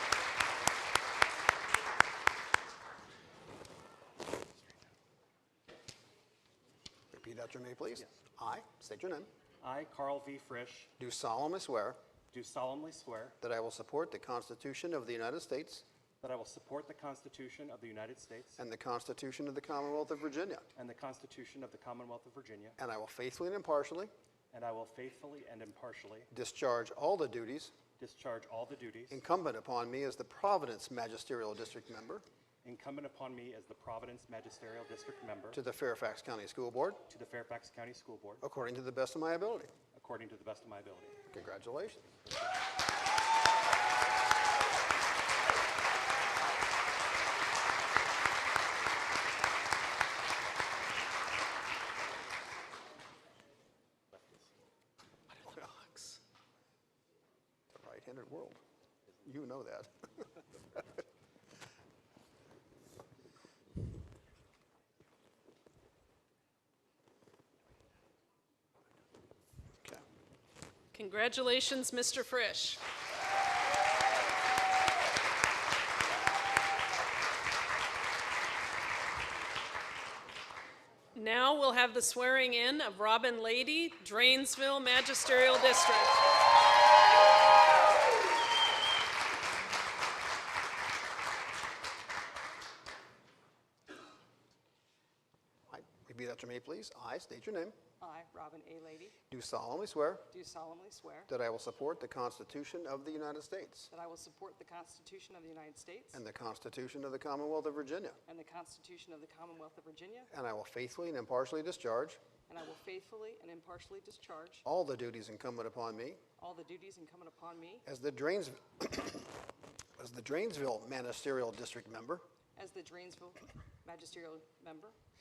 Repeat after me, please. I state your name. I, Carl V. Frisch, Do solemnly swear do solemnly swear that I will support the Constitution of the United States that I will support the Constitution of the United States and the Constitution of the Commonwealth of Virginia, and the Constitution of the Commonwealth of Virginia, and I will faithfully and impartially and I will faithfully and impartially discharge all the duties discharge all the duties incumbent upon me as the Providence Magisterial District Member incumbent upon me as the Providence Magisterial District Member to Oh. the Fairfax County School Board, to the Fairfax County School Board, according to the best of my ability. according to the best of my ability. Congratulations. Relax. It's a right-handed world. You know that. Okay. Congratulations, Mr. Frisch. Now we'll have the swearing in of Robin Lady, Drainsville Magisterial District. I- Repeat after me, please. I state your name. I, Robin A. Lady, Do solemnly swear do solemnly swear that I will support the Constitution of the United States that I will support the Constitution of the United States and the Constitution of the Commonwealth of Virginia, and the Constitution of the Commonwealth of Virginia, and I will faithfully and impartially discharge and I will faithfully and impartially discharge all the duties incumbent upon me all the duties incumbent upon me as the Drains, as the Drainsville Magisterial District Member as the Drainsville Magisterial Member